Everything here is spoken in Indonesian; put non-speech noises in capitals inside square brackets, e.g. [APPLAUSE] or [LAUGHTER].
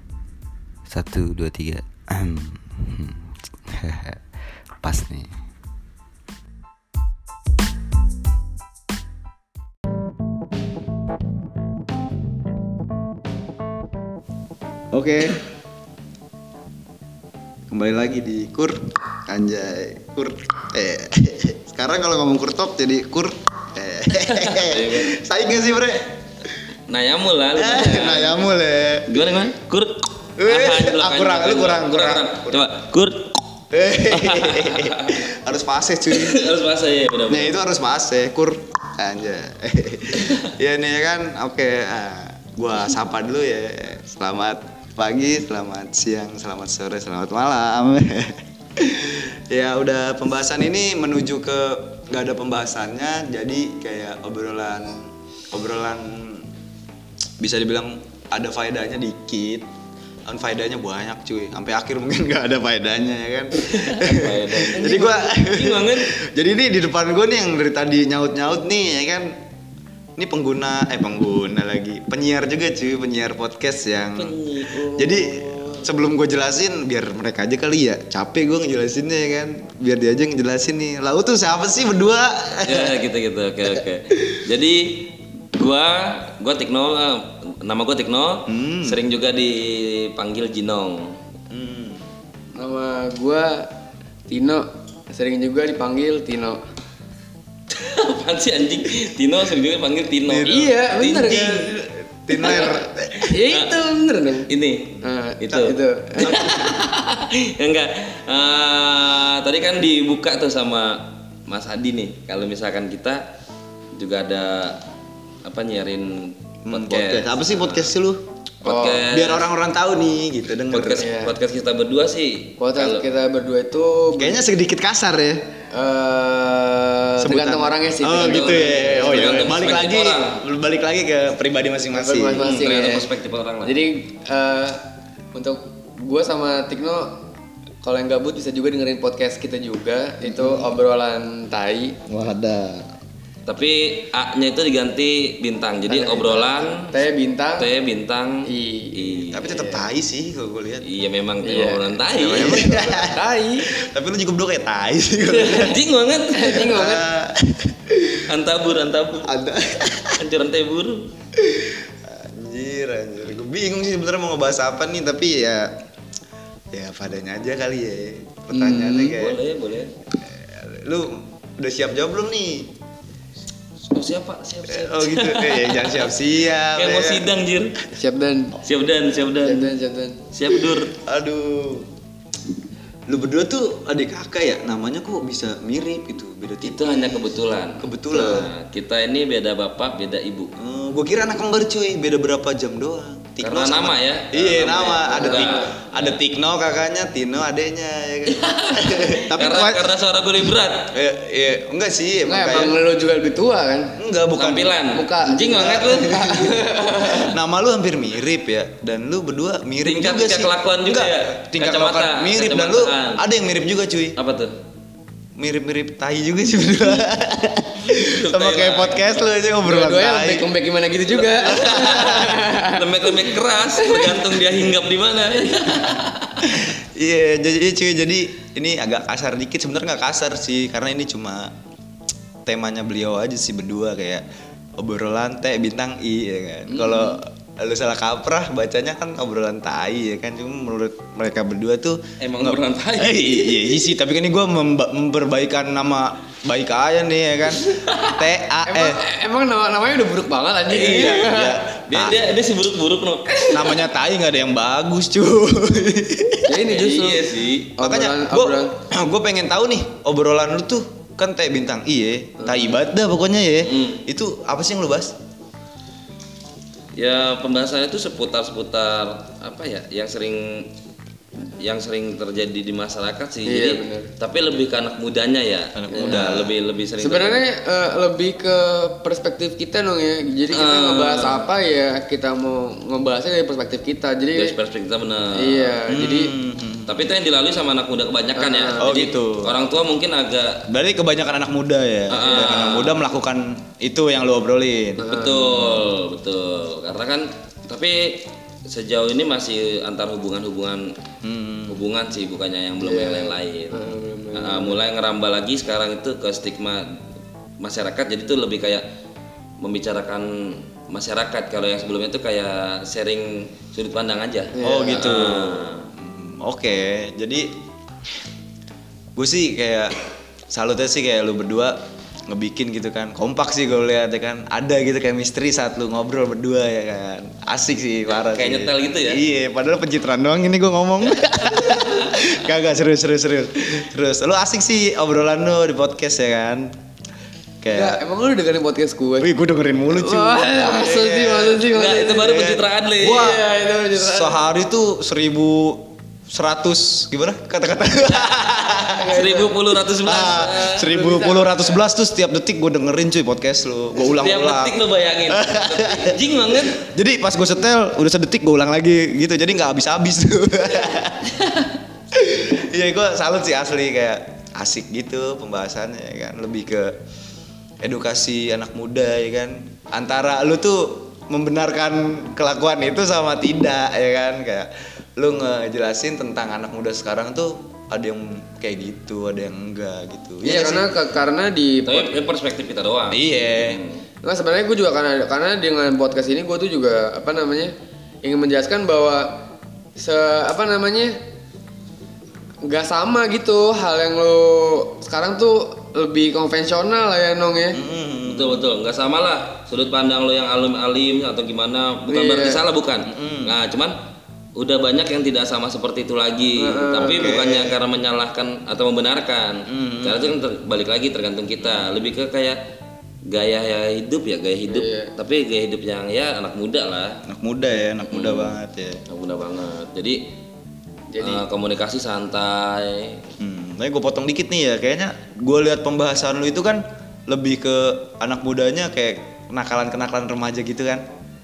Satu dua tiga. [LAUGHS] Pas nih. Oke. Kembali lagi di Kur Anjay Kur eh [LAUGHS] Sekarang kalau ngomong Kurtop jadi Kur eh [LAUGHS] Saing gak sih bre? Nayamul lah lu. Eh, ya mulai Gimana gimana? Kur. Eh, Ah, ah, kurang, kan. lu kurang, kurang. Coba kur. [LAUGHS] Harus fase cuy Harus bahasa ya benar. Nah itu harus fase Kur Anjay [LAUGHS] Ya nih kan Oke ah, Gua sapa dulu ya Selamat pagi, selamat siang, selamat sore, selamat malam [LAUGHS] Ya udah pembahasan ini menuju ke Gak ada pembahasannya Jadi kayak obrolan Obrolan Bisa dibilang ada faedahnya dikit. Dan faedahnya banyak cuy. Sampai akhir mungkin [LAUGHS] nggak ada faedahnya ya kan? [LAUGHS] Jadi gua [LAUGHS] jadi ini di depan gue nih yang dari tadi nyaut-nyaut nih ya kan. Ini pengguna eh pengguna lagi. Penyiar juga cuy. Penyiar podcast yang. Jadi sebelum gue jelasin biar mereka aja kali ya. Capek gue ngejelasinnya ya kan? Biar dia aja ngejelasin nih. Lalu tuh siapa sih berdua? Ya gitu gitu. Oke oke. Jadi gua gua Tikno eh, nama gua Tikno. Hmm. Sering juga dipanggil Jinong. Hmm. Nama gua Tino, sering juga dipanggil Tino. [LAUGHS] Apaan sih anjing? Tino sering juga dipanggil Tino. Iya, bener kan? Tiner [LAUGHS] Ya itu bener dong. Ini. Nah, Itu. itu. [LAUGHS] Ya enggak. Eh, tadi kan dibuka tuh sama Mas Adi nih. Kalau misalkan kita juga ada apa nyiarin Hmm, podcast. podcast apa sih podcast sih lu Podcast. biar orang-orang tahu nih gitu denger podcast Iya. podcast kita berdua sih. Podcast kalau- kita berdua itu kayaknya sedikit kasar ya eh Sebutan. tergantung orangnya sih. oh gitu ya oh ya Tergantung balik lagi orang. balik lagi ke pribadi masing-masing masing-masing. tergantung ya. perspektif orang lah. Jadi eh, untuk gua sama Tikno kalau yang gabut bisa juga dengerin podcast kita juga itu obrolan tai. wah ada Tapi A-nya itu diganti bintang. Jadi obrolan T bintang T bintang I. I. tapi tetap tai sih kalau gue lihat Iya memang Iya. obrolan tai. [LAUGHS] tai. tapi lu juga berdua kayak tai sih. [LAUGHS] Anjing banget. [LAUGHS] Anjing banget. Antabur antabur. ada Anjuran teh buru. anjir anjir gue bingung sih sebenarnya mau ngebahas apa nih tapi ya ya padanya aja kali ya pertanyaannya kayak Boleh boleh. eh, lu udah siap jawab belum nih Oh siapa? Siap siap. oh gitu eh jangan siap [LAUGHS] siap Kayak mau sidang jir. Siap dan Siap dan siap dan. siap dan siap dan. Siap dur. aduh lu berdua tuh adik kakak ya namanya kok bisa mirip itu beda Itu tipis hanya kebetulan. Kebetulan. Nah, kita ini beda bapak, beda ibu. Oh, gue kira anak kembar cuy, beda berapa jam doang. Karena nama ya? Iya nama, nama ya. ada. Tik, ada Tikno kakaknya, Tino adeknya ya kan. [LAUGHS] Tapi karena kuat- karena suara gue lebih berat. eh, iya, enggak sih, emang Nah, kayak emang lu juga lebih tua kan? enggak bukan Tampilan. Muka. Anjing banget lu. [LAUGHS] Nama lu hampir mirip ya dan lu berdua mirip Tingkat- juga tingkat sih. kelakuan juga Enggak, ya? Tingkat Kacamata, kelakuan mirip dan lu ada yang mirip juga cuy. Apa tuh? Mirip-mirip tai juga sih berdua. [LAUGHS] Sama Tai kayak podcast lu aja Dua-duanya tai. lembek-lembek gimana gitu juga. [LAUGHS] Lembek-lembek keras, tergantung dia hinggap di mana. [LAUGHS] Iya, jadi cuy, jadi ini agak kasar dikit sebenarnya nggak kasar sih, karena ini cuma temanya beliau aja sih berdua kayak obrolan teh bintang i ya kan. Kalau lu salah kaprah bacanya kan obrolan tai ya kan cuma menurut mereka berdua tuh Emang nggak- obrolan tai. Eh, iya, iya sih tapi kan ini gue memperbaikan nama baik aja nih ya kan T A emang, eh emang nama namanya udah buruk banget anjing. iya, iya. Dia dia dia si buruk-buruk no. namanya tai nggak ada yang bagus cuy Ya ini justru. Iya sih. Makanya gue gue [CLEARS THROAT] pengen tahu nih obrolan lu tuh kan teh bintang iye, tai banget dah pokoknya ya. Hmm. Itu apa sih yang lu bahas? Ya pembahasannya itu seputar-seputar apa ya yang sering yang sering terjadi di masyarakat sih. Iya, Jadi bener. tapi lebih ke anak mudanya ya. Anak Ya, muda. lebih lebih sering. Sebenarnya eh, lebih ke perspektif kita dong ya. Jadi kita Ah. ngebahas apa ya kita mau ngebahasnya dari perspektif kita. Jadi dari perspektif kita benar. iya, jadi Tapi itu yang dilalui sama anak muda kebanyakan ya. Oh, Jadi gitu. orang tua mungkin agak Berarti kebanyakan anak muda ya. Kebanyakan anak muda melakukan itu yang lu obrolin. betul betul karena kan tapi sejauh ini masih antar hubungan-hubungan hubungan sih bukannya yang belum yang lain-lain. Nah, mulai ngerambah lagi sekarang itu ke stigma masyarakat jadi itu lebih kayak membicarakan masyarakat kalau yang sebelumnya itu kayak sharing sudut pandang aja. Oh gitu. Ah. Hmm, Oke, jadi gue sih kayak salutnya sih kayak lu berdua ngebikin gitu kan kompak sih gue lihat ya kan ada gitu kayak misteri saat lu ngobrol berdua ya kan asik sih parah Kayak sih. nyetel gitu ya? iya padahal pencitraan doang ini gue ngomong [LAUGHS] kagak serius serius serius terus lu asik sih obrolan lu di podcast ya kan ya, kayak emang lu dengerin podcast gue? wih gue dengerin mulu cuy Wah, masa sih, Enggak, sih? itu baru pencitraan li. Wah, Iya, itu pencitraan. sehari tuh seribu seratus gimana kata-kata [LAUGHS] Seribu puluh ratus belas. Ah, seribu puluh ratus belas tuh setiap detik gue dengerin cuy podcast lu. Gue Tiap ulang-ulang. detik lo bayangin. Jing banget. jadi pas gue setel udah sedetik gue ulang lagi gitu. Jadi nggak habis-habis tuh. [LAUGHS] Iya gue salut sih asli. Kayak asik gitu pembahasannya ya kan. Lebih ke edukasi anak muda ya kan. Antara lu tuh membenarkan kelakuan itu sama tidak ya kan. Kayak lu ngejelasin tentang anak muda sekarang tuh ada yang kayak gitu ada yang enggak gitu Iya nggak karena ke- karena di Tapi perspektif kita doang. Iya. Nah sebenarnya gue juga karena karena dengan podcast ini gue tuh juga apa namanya ingin menjelaskan bahwa se apa namanya nggak sama gitu hal yang lo sekarang tuh lebih konvensional lah ya nong ya. Betul betul, nggak sama lah sudut pandang lo yang alim-alim atau gimana. Bukan Iya. berarti salah bukan. Nah cuman udah banyak yang tidak sama seperti itu lagi. Tapi bukannya karena menyalahkan atau membenarkan. Karena itu kan ter- balik lagi tergantung kita. Lebih ke kayak gaya ya hidup ya gaya hidup. Iya. Tapi gaya hidup yang ya anak muda lah. Anak muda ya, anak muda banget ya. Anak muda banget. Jadi Jadi- eh, komunikasi santai. Hmm, tapi gue potong dikit nih ya, kayaknya gue lihat pembahasan lu itu kan lebih ke anak mudanya kayak kenakalan-kenakalan remaja gitu kan.